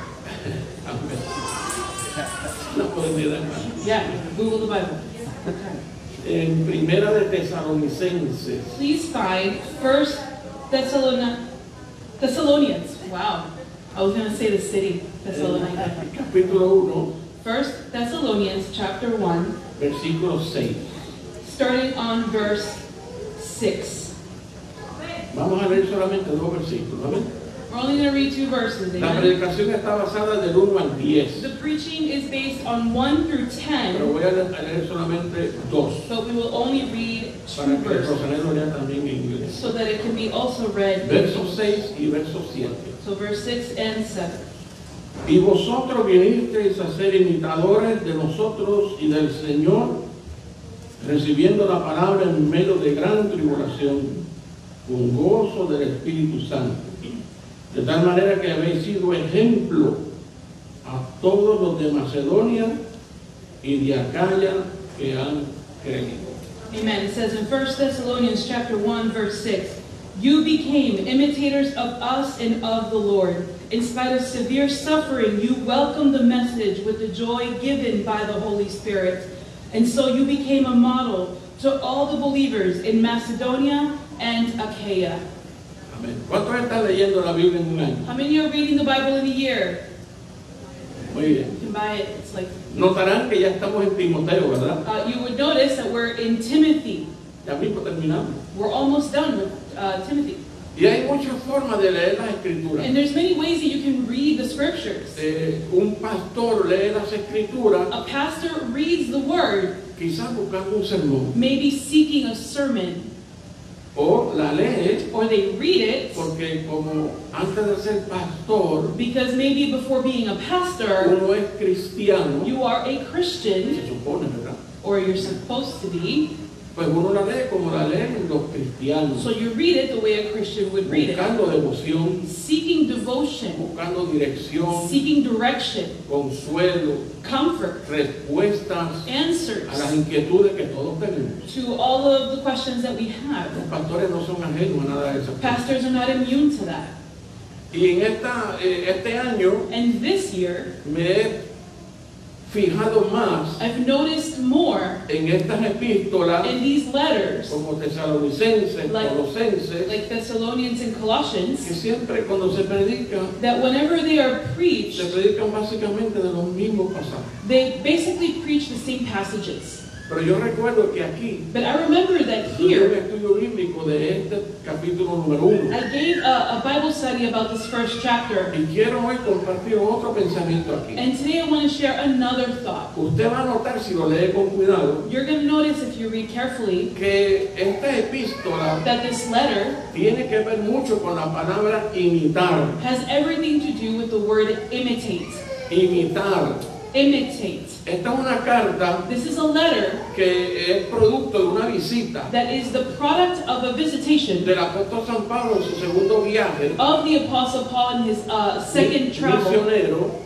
aunque la modalidad más. yeah, Google the Bible. En Primera de Tesalonicenses, Please find First Thessalonians. Thessalonians. Wow, I was gonna say the city, Thessalonica. capítulo 1, First Thessalonians chapter one, versículo 6. starting on verse six. Vamos a leer solamente dos versículos. ¿amén? We're only gonna read two verses. La Amen. predicación está basada del 1 al 10, The preaching is based on one through pero ten, voy a le- a leer solamente dos but we will only read two para que verses Rosanel lo lea también en inglés. so that it can be also read. in Verso English. 6 y verso 7. So verse six and seven. Y vosotros vinisteis a ser imitadores de nosotros y del Señor, recibiendo la palabra en medio de gran tribulación, con gozo del Espíritu Santo. De tal manera que habéis sido ejemplo a todos los de Macedonia y de Acaya que han creído. Amen. It says in 1 Thessalonians chapter 1, verse 6, You became imitators of us and of the Lord. In spite of severe suffering, you welcomed the message with the joy given by the Holy Spirit. And so you became a model to all the believers in Macedonia and Achaia. Amén. ¿Cuántos están leyendo la Biblia en un año? How many are reading the Bible in a year? Muy bien. You can buy it. It's like, Notarán que ya estamos en Timoteo, ¿verdad? uh, you would notice that we're in Timothy. Ya mismo terminamos. We're almost done with uh, Timothy. Y hay muchas formas de leer las escrituras. And there's many ways that you can read the scriptures. Eh, un pastor lee las escrituras A pastor reads the word, quizás buscando un sermón, maybe seeking a sermon, o la lee or they read it porque como antes de ser pastor, because maybe before being a pastor, uno es cristiano, you are a Christian, se supone, ¿verdad? or you're supposed to be. Pues uno la lee como la leen los cristianos, So you read it the way a Christian would read it. buscando devoción, Seeking devotion, buscando dirección, seeking direction, consuelo, comfort, respuestas a las answers inquietudes que todos tenemos. to all of the questions that we have. Los pastores no son ajenos a nada de eso. Pastors are not immune to that. Y en esta, eh, este año And this year, me he fijado más I've noticed more en estas epístolas in these letters, como tesalonicenses, Like- colosenses, like Thessalonians and Colossians, que siempre cuando se predica, that whenever they are se preached, predican básicamente de los mismos pasajes. they basically preach the same passages. Pero yo recuerdo que aquí, But I remember that yo tuve un here, estudio bíblico de este capítulo número uno. I gave a, a Bible study about this first chapter, Y quiero hoy compartir otro pensamiento aquí. and today I want to share another thought. Usted va a notar, si lo lee con cuidado, You're going to notice if you read carefully que esta epístola that this letter tiene que ver mucho con la palabra imitar. has everything to do with the word imitate. Imitar. Imitate. Esta es una carta This is a letter que es producto de una visita that is the product of a visitation del apóstol San Pablo en su segundo viaje of the Apostle Paul in his uh, second travel, misionero,